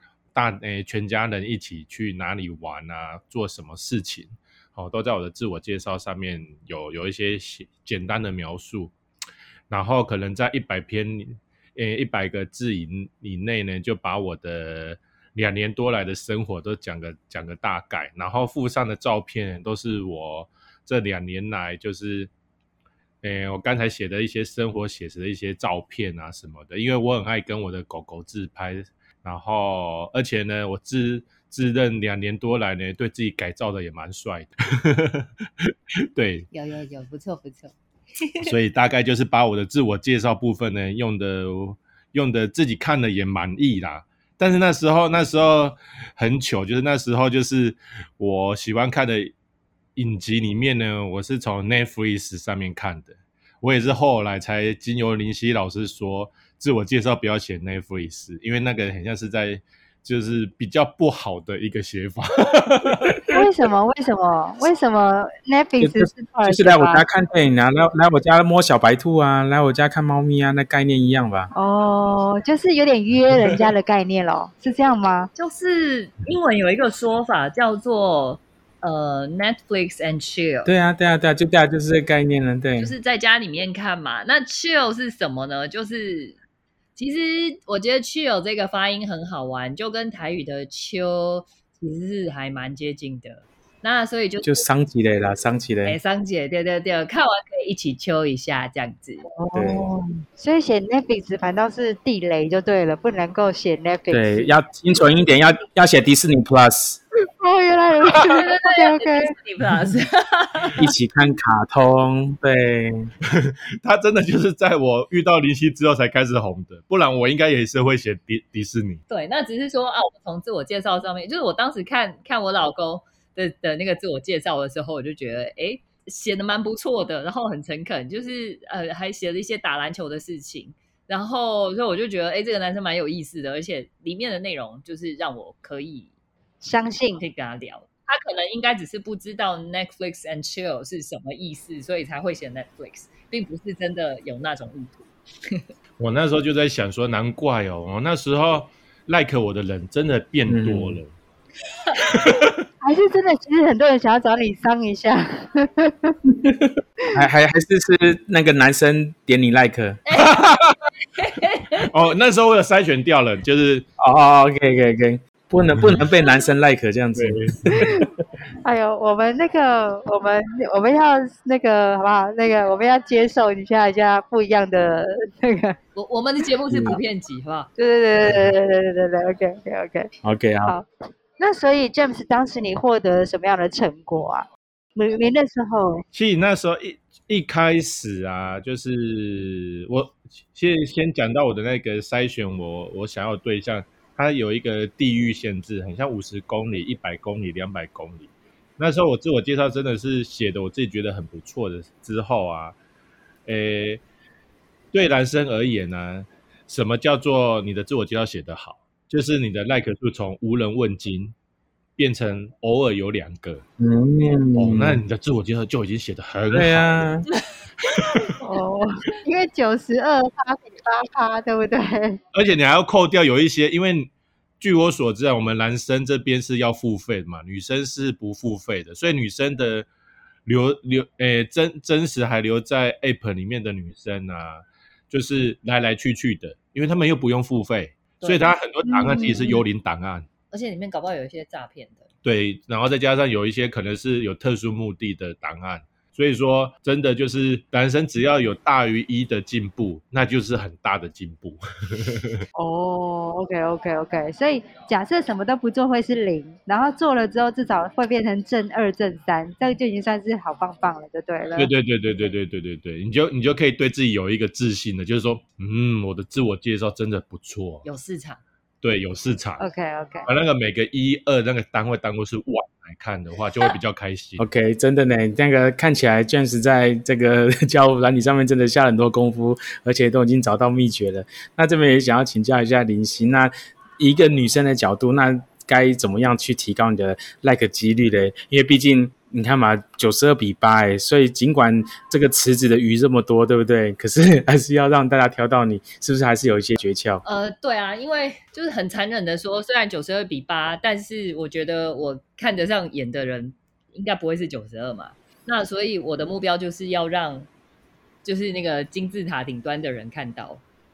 大诶全家人一起去哪里玩啊，做什么事情，哦，都在我的自我介绍上面有有一些简单的描述，然后可能在一百篇诶一百个字以以内呢，就把我的两年多来的生活都讲个讲个大概，然后附上的照片都是我。这两年来，就是，诶，我刚才写的一些生活写实的一些照片啊什么的，因为我很爱跟我的狗狗自拍，然后而且呢，我自自认两年多来呢，对自己改造的也蛮帅的，对，有有有，不错不错，所以大概就是把我的自我介绍部分呢，用的用的自己看了也满意啦。但是那时候那时候很糗，就是那时候就是我喜欢看的。影集里面呢，我是从 Netflix 上面看的，我也是后来才经由林夕老师说，自我介绍不要写 Netflix，因为那个很像是在就是比较不好的一个写法。为什么？为什么？为什么 Netflix 是就是来我家看电影啊，来来我家摸小白兔啊，来我家看猫咪啊，那概念一样吧？哦，就是有点约人家的概念咯，是这样吗？就是英文有一个说法叫做。呃，Netflix and chill。对啊，对啊，对啊，就对啊，就是这个概念了。对，就是在家里面看嘛。那 chill 是什么呢？就是其实我觉得 chill 这个发音很好玩，就跟台语的秋其实是还蛮接近的。那所以就就桑吉雷啦，桑吉雷，哎，桑姐，对对对，看完可以一起秋一下这样子。哦，所以写 Netflix 反倒是地雷就对了，不能够写 Netflix。对，要精准一点，要要写迪士尼 Plus。哦，原来如此。OK OK，迪士尼 Plus，一起看卡通。对，他真的就是在我遇到林夕之后才开始红的，不然我应该也是会写迪迪士尼。对，那只是说啊，我从自我介绍上面，就是我当时看看我老公。的的那个自我介绍的时候，我就觉得，哎，写的蛮不错的，然后很诚恳，就是呃还写了一些打篮球的事情，然后所以我就觉得，哎，这个男生蛮有意思的，而且里面的内容就是让我可以相信可以跟他聊。他可能应该只是不知道 Netflix and chill 是什么意思，所以才会写 Netflix，并不是真的有那种意图。我那时候就在想说，难怪哦，我那时候 like 我的人真的变多了。还是真的，其实很多人想要找你商一下。还还还是是那个男生点你 like。哦，那时候我有筛选掉了，就是哦，OK OK OK。不能不能被男生 like 这样子。哎呦，我们那个，我们我们要那个好不好？那个我们要接受一下一下不一样的 那个。我我们的节目是普遍级，好不好？对对对对对对对对对，OK OK OK OK 好。那所以 James 当时你获得什么样的成果啊？你你那时候，其实那时候一一开始啊，就是我先先讲到我的那个筛选，我我想要对象。它有一个地域限制，很像五十公里、一百公里、两百公里。那时候我自我介绍真的是写的，我自己觉得很不错的。之后啊，诶，对男生而言呢，什么叫做你的自我介绍写得好？就是你的 like 数从无人问津变成偶尔有两个。嗯，哦，那你的自我介绍就已经写得很好。对啊。哦，因为九十二趴比八趴，对不对？而且你还要扣掉有一些，因为据我所知啊，我们男生这边是要付费的嘛，女生是不付费的，所以女生的留留诶真真实还留在 App 里面的女生啊，就是来来去去的，因为他们又不用付费，所以他很多档案其实是幽灵档案，而且里面搞不好有一些诈骗的，对，然后再加上有一些可能是有特殊目的的档案。所以说，真的就是男生只要有大于一的进步，那就是很大的进步。哦，OK OK OK。所以假设什么都不做会是零，然后做了之后至少会变成正二正三，这个就已经算是好棒棒了，就对了。对对对对对对对对对，你就你就可以对自己有一个自信了，就是说，嗯，我的自我介绍真的不错，有市场。对，有市场。OK OK。而那个每个一二那个单位单位是万来看的话，就会比较开心。OK，真的呢，那个看起来 James 在这个 交友软体上面真的下了很多功夫，而且都已经找到秘诀了。那这边也想要请教一下林夕，那一个女生的角度，那该怎么样去提高你的 like 几率嘞？因为毕竟。你看嘛，九十二比八哎，所以尽管这个池子的鱼这么多，对不对？可是 还是要让大家挑到你，是不是还是有一些诀窍？呃，对啊，因为就是很残忍的说，虽然九十二比八，但是我觉得我看得上眼的人应该不会是九十二嘛。那所以我的目标就是要让就是那个金字塔顶端的人看到。